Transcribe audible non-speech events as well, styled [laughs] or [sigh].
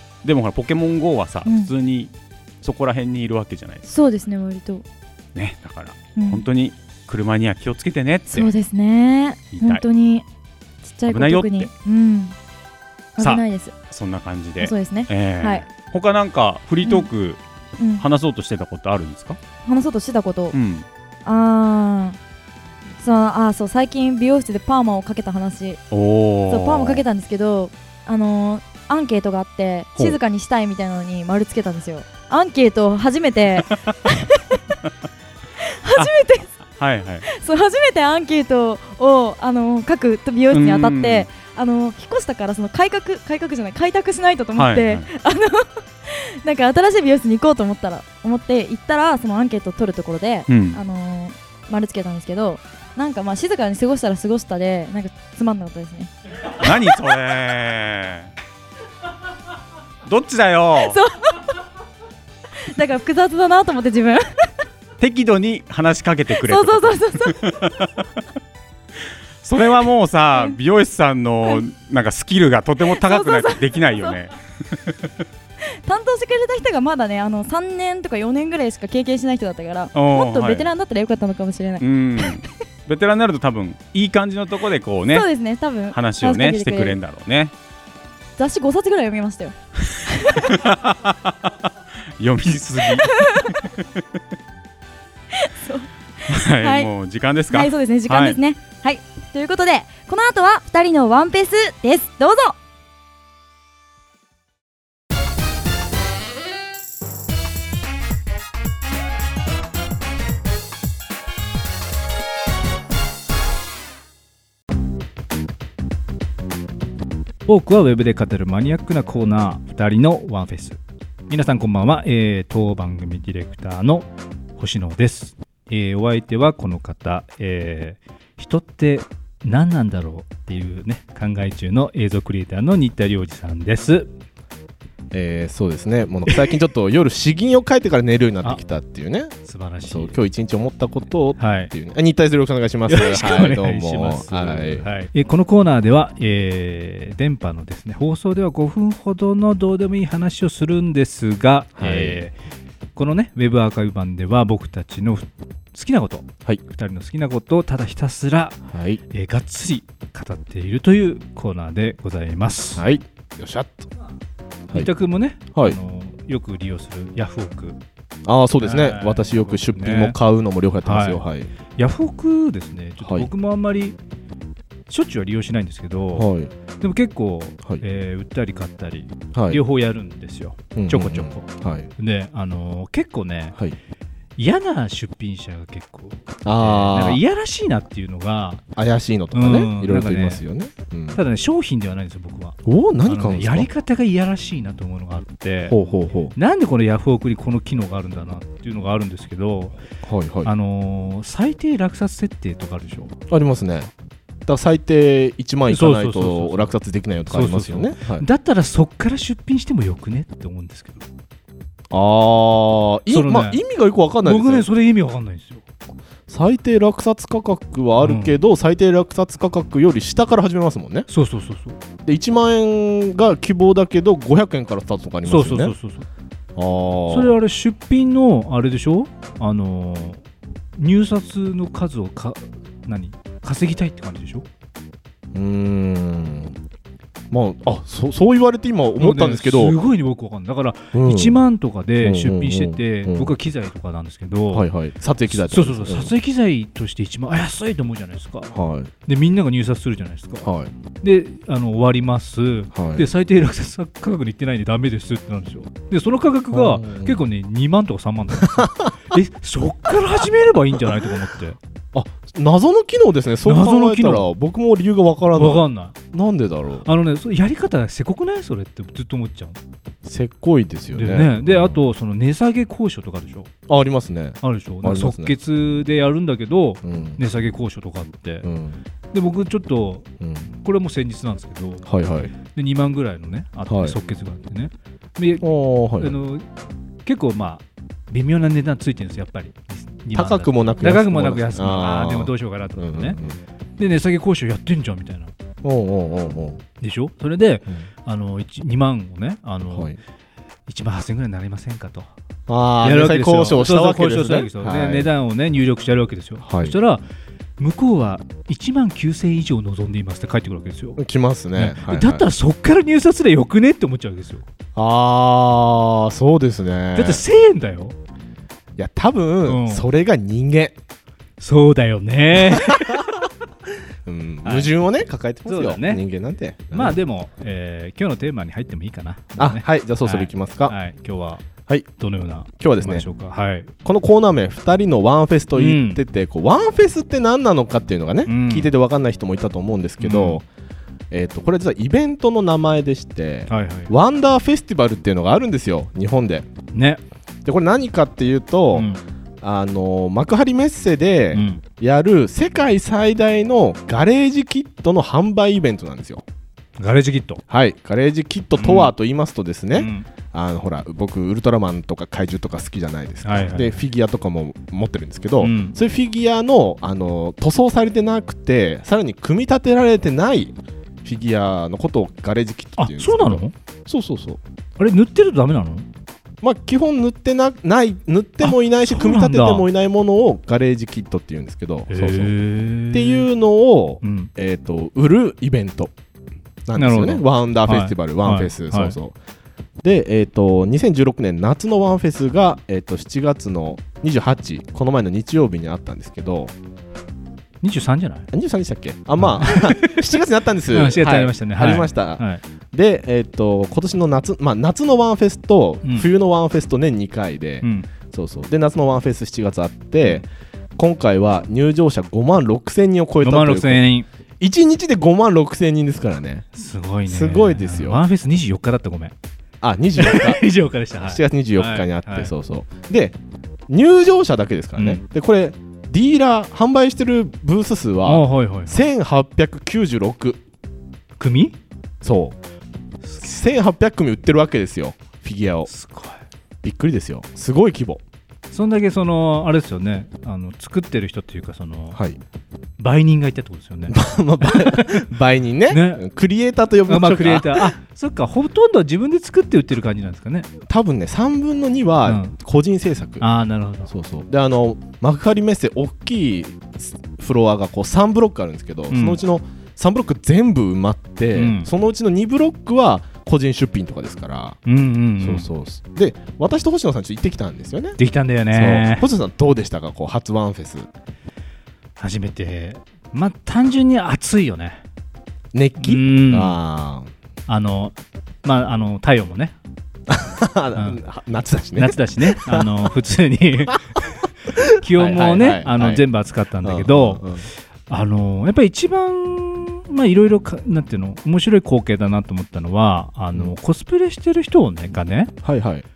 でもほらポケモン GO はさ、うん普通にそこら辺にいるわけじゃないですそうですね割と、かねだから、うん、本当に車には気をつけてねってそうですね言いたい本当にちっちゃい危子ないよっ特てにうん危さあないですそんな感じでそうですねえーはい他なんかフリートーク、うん話そうとしてたことあるんですか、話そうとしてたことうん、あーそうあーそう最近美容室でパーマをかけた話おおそうパーマかけたたんですけどあのーアンケートがあってほう静かにしたいみたいなのに丸つけたんですよアンケートを初めて [laughs] 初めてはいはいそう初めてアンケートをあのー書く美容室にあたってあのー引っ越したからその改革改革じゃない開拓しないとと思って、はいはいあのなんか新しい美容室に行こうと思ったら思って行ったらそのアンケートを取るところで、うんあのー丸つけたんですけどなんかまあ静かに過ごしたら過ごしたでなんかつまんなかったですね何それ [laughs] どっちだよ [laughs] だから複雑だなと思って自分適度に話しかけてくれそうそううそうそうそうそれはもう [laughs] さ美容師さんのなんかスキルがとても高くないとできない [laughs] よね担当してくれた人がまだねあの3年とか4年ぐらいしか経験しない人だったからおーもっとベテはいランだったらよかったのかもしれない、うん、ベテランになると多分いい感じのとこでこうねそうですね多分話をねしてくれるんるだろうね雑誌5冊ぐらい読みましたよ読 [laughs] みすぎはい、はいもう時間ですか、はいそうですね時間ですねはい、ということでこの後は2人のワンペースですどうぞ多くはウェブで語るマニアックなコーナー2人のワンフェス皆さんこんばんは、えー当番組ディレクターの星野です、えーお相手はこの方、えー人って何なんだろうっていうね考え中の映像クリエイターの新田良二さんですえーそうですねもうなんか最近ちょっと夜詩吟を書いてから寝るようになってきたっていうね素晴らしそうい今日一日思ったことをっはいていうねあ日体するお願いしますよろしくお願はいどういしもます。はいはいえこのコーナーでは、えー電波のですね放送では5分ほどのどうでもいい話をするんですが、はいえーこのねウェブアーカイブ版では僕たちの好きなこと、はい2人の好きなことをただひたすら、はいえーがっつり語っているというコーナーでございます。はいよっしゃっ伊い田君もね、はいあのよく利用するヤフオクああそうですねね私よく出品も買うのも両方やってますよはいヤフオクですねちょっとはい僕もあんまりしょっちゅうは利用しないんですけど、はいでも結構、はいえー売ったり買ったり、はい両方やるんですよ。うんちょこちょこうんはいで、あのー結構ね、はい嫌な出品者が結構、なんあかーいやらしいなっていうのが、怪しいのとかうんねいろいろと言いますよねうんただね、商品ではないんですよ、僕は。おお何あ買うのんねですやかり方がいやらしいなと思うのがあって、ほうほうほなんでこのヤフオクにこの機能があるんだなっていうのがあるんですけど、うはいはいあのー最低落札設定とかあるでしょ。ありますね。だから最低1万いかないそうそうそうそとう落札できないよとかありますよね。はいだったらそっから出品してもよくねって思うんですけど、ああ、いそのねまあ、意味がよくわかんないです僕よね、それ意味わかんないんですよ。最低落札価格はあるけど、最低落札価格より下から始めますもんね。そうそうそうそう。で、1万円が希望だけど、500円からスタートとかありますそようね。そうそうそうそう。ああ、それあれ出品のあれでしょあのー入札の数をか何稼ぎたいって感じでしょうーん。まあ、あそそう言われて今思ったんですけもど、うねすごいね僕わかんないだからうん1万とかで出品してうてんうんうんうん僕は機材とかなんですけど、はいはい、撮影機材とそかうそうそう撮影機材として1万あ安いと思うじゃないですかうんはいでみんなが入札するじゃないですかはいであの終わります、はい。で最低落札価格に行ってないんでダメですってなるんですよでその価格がうん結構ね2万とか3万とかえ [laughs] そっから始めればいいんじゃないとか思って謎の機能ですね、そう謎考のえ機た能ら、僕も理由がわからない。わかんないなんでだろうあのね、それやり方がせこくないそれってずっと思っちゃうせっこいですよんだねよね。で、あと、その値下げ交渉とかあるでしょあありますねあるでしょ、ありますね即決でやるんだけど、うん、値下げ交渉とかあって、うんで、僕ちょっと、うん、これはもう先日なんですけど、はいはいで2万ぐらいのね、あって、はい即決があってね。でああはいあの結構まあ、微妙な値段ついてるんですよ、やっぱり。2万だ高とくもなく高くもなく安くもなくあああー、でもどううしようかなとう思っんてうねね。で、値下げ交渉やってんじゃんみたいな。おうおうおうおうでしょそれで、うあの一2万をね、あのんはい1万8000円ぐらいになりませんかと。ああやるわけですよ交渉したわけですそうそうね交渉したわけですよで値段をね入力してやるわけですよ、はいそしたら向こうは1万9000以上望んでいますって返ってくるわけですよ、いきますねねはいはいだったらそっから入札でよくねって思っちゃうわけですよ、ああそうですねだって1000円だよいや多うん分それが人間そうだよね [laughs] うんはい矛盾をね抱えてますそうよだね人間なんてうんまあでも、えー今日のテーマに入ってもいいかなあねはいじゃあそろそろいきますかはい、今日ははいどのような今日はですテーマねでしょうかはい、このコーナー名2人のワンフェスと言ってて、こうワンフェスって何なのかっていうのがね、うん聞いてて分かんない人もいたと思うんですけど、えー、とこれ実はイベントの名前でして、はいはいワンダーフェスティバルっていうのがあるんですよ日本で。ねでこれ何かっていうと、うんあの幕張メッセうでんやる世界最大のガレージキットの販売イベントなんですよ。ガレージキットはい、ガレージキットとはと言いますとですね、うんあのほら僕ウルトラマンとか怪獣とか好きじゃないですか、はいはいでフィギュアとかも持ってるんですけど、うんそういうフィギュアのあの塗装されてなくてさらに組み立てられてないフィギュアのことをガレージキットっあていうんですそけうどなのそうそうそうあれ塗ってるとダメなのまあ基本塗ってなない塗ってもいないしあそう組みなんだ立ててもいないものをガレージキットっていうんですけどそうそっうっていうのを、うんえー、と売るイベントなんですよなねるほどワンダーフェスティバル、はいワンフェス、はいそうそうで、えー、と2016年夏のワンフェスが、えー、と7月の28この前の日曜日にあったんですけど23じゃないあ23でしたっけあまあ [laughs] 7月にあったんです、うん7月にありましたねはいはいありました、はい、でえっ、と今年の夏まあ夏のワンフェスとうん冬のワンフェスと年2回で、うん、そうそうで夏のワンフェス7月あって、今回は入場者5万6千人を超5えたと万いう6千円1日で5万6千人ですからねすごいねすごいですよワンフェス24日だったごめんあ24日24日でした、はい、 7月24日にあって、はいそうそうで入場者だけですからね、うんでこれディーラー販売してるブース数あははいはい1896組そう1800組売ってるわけですよフィギュアをすごいびっくりですよすごい規模そんだけそのあれですよねあの作ってる人っていうかその、はい売人がいたってことですよね [laughs] まあば倍人ねねクリエイターと呼ぶあまあクリエイーターあそっかほとんどは自分で作って売ってる感じなんですかね多分ね3分の2うはん個人制作、ああなるほどそうそうであの幕張メッセ大きいフロアがこう3ブロックあるんですけど、んそのうちの3ブロック全部埋まって、うんそのうちの2ブロックは個人出品とかですから、うんうん、うん、そうそうで私と星野さんちょっと行ってきたんですよね、できたんだよそうね星野さんどうでしたかこう初ワンフェス初めてまあ単純に暑いよね熱う気、んああのまああの太陽もねあ、うん夏だしね夏だし [laughs] ねあの普通に気温もはいはいはいねはいあの全部暑かったんだけどうんうんうんあのやっぱり一番まあいろいろかなんていうの面白い光景だなと思ったのはあの、うんコスプレしてる人をねがねはいはい